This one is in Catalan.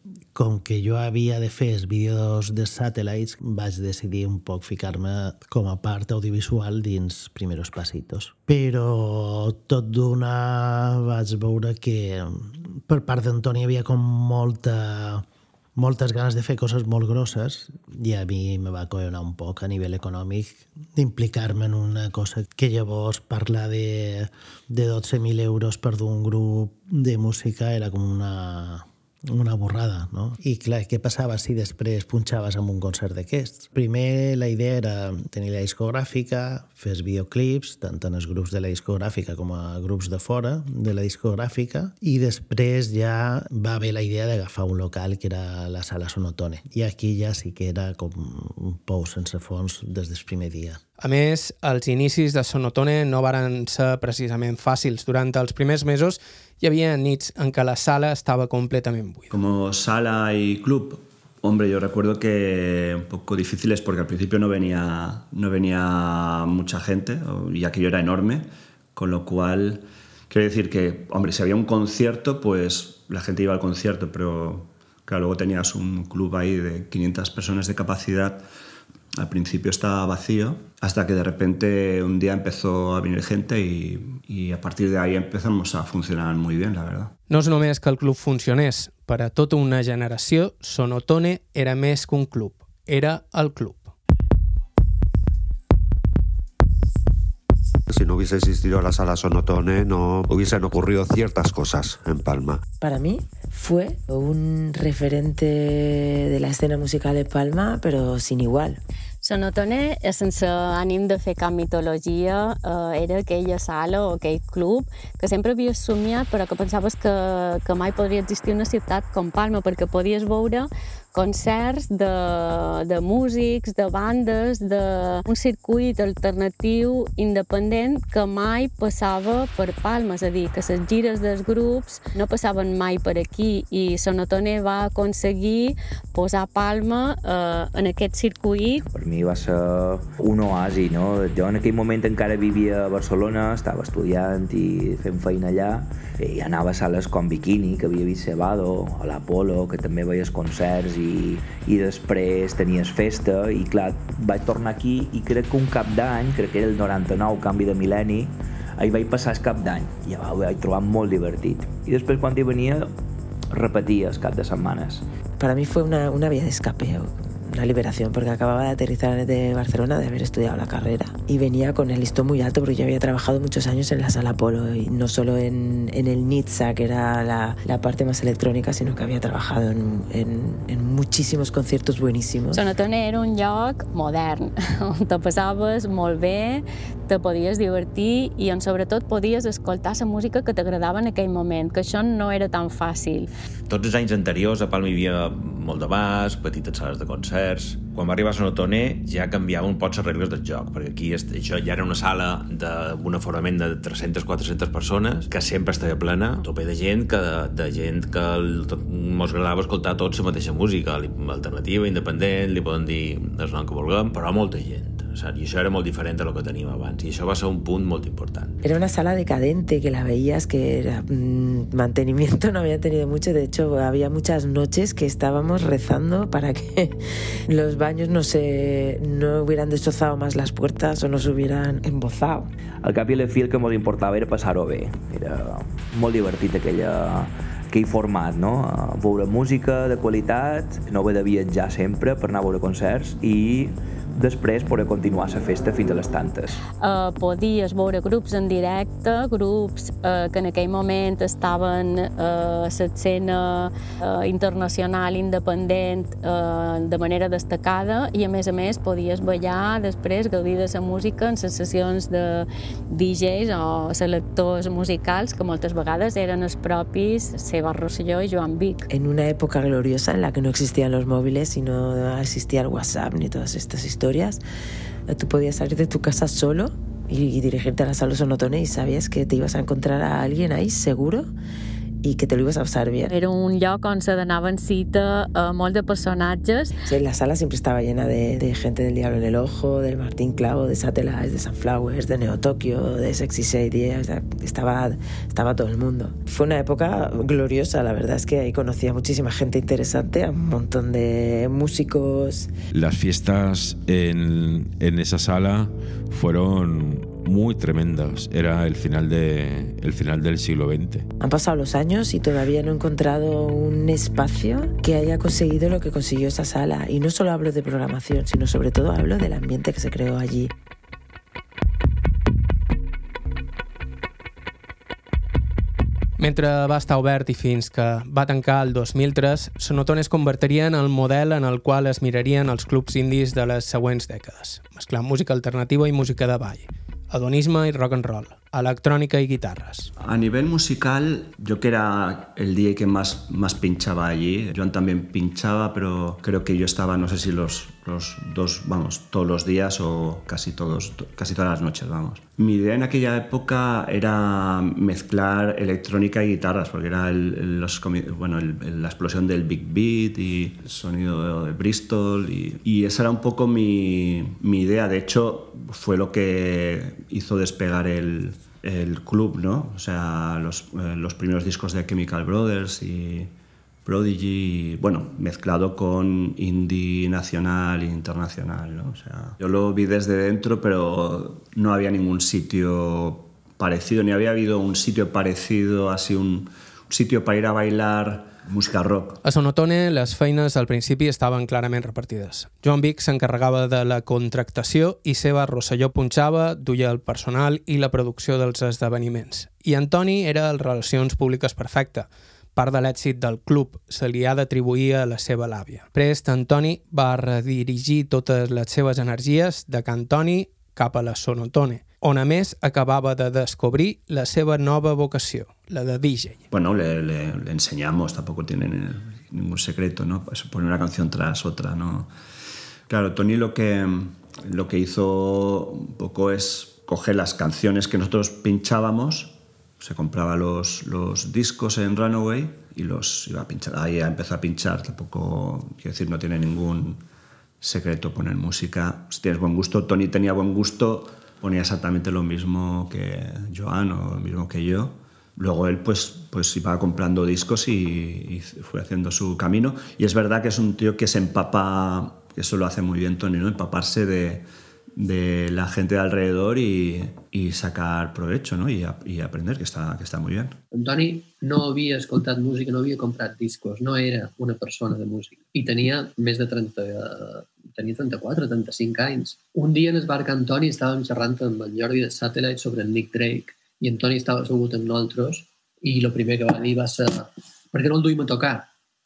com que jo havia de fer els vídeos de satellites, vaig decidir un poc ficar-me com a part audiovisual dins Primeros Pasitos. Però tot d'una vaig veure que per part d'Antoni havia com molta moltes ganes de fer coses molt grosses i a mi me va coionar un poc a nivell econòmic d'implicar-me en una cosa que llavors parlar de, de 12.000 euros per d'un grup de música era com una, una borrada, no? I clar, què passava si després punxaves amb un concert d'aquests? Primer la idea era tenir la discogràfica, fer els videoclips, tant en els grups de la discogràfica com a grups de fora de la discogràfica, i després ja va haver la idea d'agafar un local que era la sala Sonotone. I aquí ja sí que era com un pou sense fons des del primer dia. A més, els inicis de Sonotone no varen ser precisament fàcils. Durant els primers mesos hi havia nits en què la sala estaba completamente buida. Como sala y club, hombre, yo recuerdo que un poco difíciles porque al principio no venía, no venía mucha gente y aquello era enorme, con lo cual quiero decir que, hombre, si había un concierto, pues la gente iba al concierto, pero claro, luego tenías un club ahí de 500 personas de capacidad al principio estaba vacío hasta que de repente un día empezó a venir gente y, y a partir de ahí empezamos a funcionar muy bien, la verdad. No és només que el club funcionés. Per a tota una generació, Sonotone era més que un club. Era el club. Si no hubiese existido la sala Sonotone, no hubiesen ocurrido ciertas cosas en Palma. Para mí fue un referente de la escena musical de Palma, pero sin igual. Sonotone, sense ànim de fer cap mitologia, eh, era aquella sala o aquell club que sempre havies somiat però que pensaves que, que mai podria existir una ciutat com Palma perquè podies veure concerts de, de músics, de bandes, d'un circuit alternatiu independent que mai passava per Palma, és a dir, que les gires dels grups no passaven mai per aquí i Sonotone va aconseguir posar Palma eh, en aquest circuit. Per mi va ser un oasi, no? Jo en aquell moment encara vivia a Barcelona, estava estudiant i fent feina allà, i anava a sales com Bikini, que havia vist Cebado, a l'Apolo, que també veies concerts i, i després tenies festa i clar, vaig tornar aquí i crec que un cap d'any, crec que era el 99, canvi de mil·lenni, ahir vaig passar el cap d'any i ja ho vaig trobar molt divertit. I després quan hi venia repetia els cap de setmanes. Para mí fue una, una vía de escape, una liberación, porque acababa de aterrizar de Barcelona, de haber estudiado la carrera. Y venía con el listón muy alto, porque yo había trabajado muchos años en la sala Polo, y no solo en, en el Nizza, que era la, la, parte más electrónica, sino que había trabajado en, en, en muchísimos conciertos buenísimos. Sonotone era un lloc modern, on te passaves molt bé, te podies divertir i on sobretot podies escoltar la música que t'agradava en aquell moment, que això no era tan fàcil. Tots els anys anteriors a Palma hi havia molt de bars, petites sales de concerts. Quan va arribar a Sonotone ja canviava un poc les regles del joc, perquè aquí això ja era una sala d'un aforament de 300-400 persones que sempre estava plena, tope de gent que, de gent que ens agradava escoltar tots la mateixa música, alternativa, independent, li poden dir el nom que vulguem, però molta gent. I això era molt diferent de lo que teníem abans. I això va ser un punt molt important. Era una sala decadente, que la veías que era, mmm, mantenimiento no había tenido mucho. De hecho, había muchas noches que estábamos rezando para que los baños no se no hubieran destrozado más las puertas o no se hubieran embozado. Al cap i a la fi el que ens importava era passar-ho bé. Era molt divertit aquella, aquell format, no? Veure música de qualitat, no haver de viatjar sempre per anar a veure concerts i després poder continuar la festa fins a les tantes. Uh, podies veure grups en directe, grups uh, que en aquell moment estaven uh, a l'escena uh, internacional independent uh, de manera destacada i a més a més podies ballar després, gaudir de la música en les sessions de DJs o selectors musicals que moltes vegades eren els propis Seba Rosselló i Joan Vic. En una època gloriosa en la que no existían los móviles y no existía el WhatsApp ni todas estas historias historias, tú podías salir de tu casa solo y, dirigirte a la sala Sonotone y sabías que te ibas a encontrar a alguien ahí seguro i que te lo ibas a pasar bien. Era un lloc on se donaven cita a molt de personatges. Sí, la sala siempre estaba llena de, de gente del Diablo en el Ojo, del Martín Clavo, de Satellites, de Sunflowers, de Neo Tokyo, de Sexy Sadie, o sea, estaba, estaba todo el mundo. Fue una época gloriosa, la verdad es que ahí conocí a muchísima gente interesante, a un montón de músicos. Las fiestas en, en esa sala fueron muy tremendas. Era el final, de, el final del siglo XX. Han pasado los años y todavía no he encontrado un espacio que haya conseguido lo que consiguió esa sala. Y no solo hablo de programación, sino sobre todo hablo del ambiente que se creó allí. Mentre va estar obert i fins que va tancar el 2003, Sonotone es convertiria en el model en el qual es mirarien els clubs indis de les següents dècades, mesclant música alternativa i música de ball, adonisme i rock and roll, electrónica y guitarras. A nivel musical, yo que era el DJ que más, más pinchaba allí, Joan también pinchaba, pero creo que yo estaba, no sé si los, los dos, vamos, todos los días o casi, todos, casi todas las noches, vamos. Mi idea en aquella época era mezclar electrónica y guitarras, porque era los, bueno, la explosión del Big Beat y el sonido de Bristol, y, y esa era un poco mi, mi idea. De hecho, fue lo que hizo despegar el, el club, ¿no? O sea, los, eh, los, primeros discos de Chemical Brothers y Prodigy, bueno, mezclado con indie nacional e internacional, ¿no? O sea, yo lo vi desde dentro, pero no había ningún sitio parecido, ni había habido un sitio parecido, así un, un sitio para ir a bailar música rock. A Sonotone les feines al principi estaven clarament repartides. Joan Vic s'encarregava de la contractació i Seba Rosselló punxava, duia el personal i la producció dels esdeveniments. I Antoni era el Relacions Públiques Perfecte. Part de l'èxit del club se li ha d'atribuir a la seva làvia. Prest, Antoni va redirigir totes les seves energies de Cantoni cap a la Sonotone, on a més acabava de descobrir la seva nova vocació, la de DJ. Bueno, le, le, le enseñamos, tampoco tienen ningún secreto, ¿no? Poner una canción tras otra, ¿no? Claro, Tony lo que, lo que hizo un poco es coger las canciones que nosotros pinchábamos, se compraba los, los discos en Runaway y los iba a pinchar. Ahí empezó a pinchar, tampoco, quiero decir, no tiene ningún secreto poner música. Si tienes buen gusto, Tony tenía buen gusto, ponía exactamente lo mismo que Joan o lo mismo que yo. Luego él pues, pues iba comprando discos y, y fue haciendo su camino. Y es verdad que es un tío que se empapa, eso lo hace muy bien Tony, ¿no? empaparse de, de la gente de alrededor y, y sacar provecho ¿no? a, y aprender, que está, que está muy bien. Antoni no havia escoltat música, no havia comprat discos, no era una persona de música. I tenia més de 30, eh, tenia 34, 35 anys. Un dia en el bar que Antoni estàvem xerrant amb en Jordi de Satellite sobre en Nick Drake i Antoni estava assegut amb nosaltres i el primer que va dir va ser per què no el duim a tocar?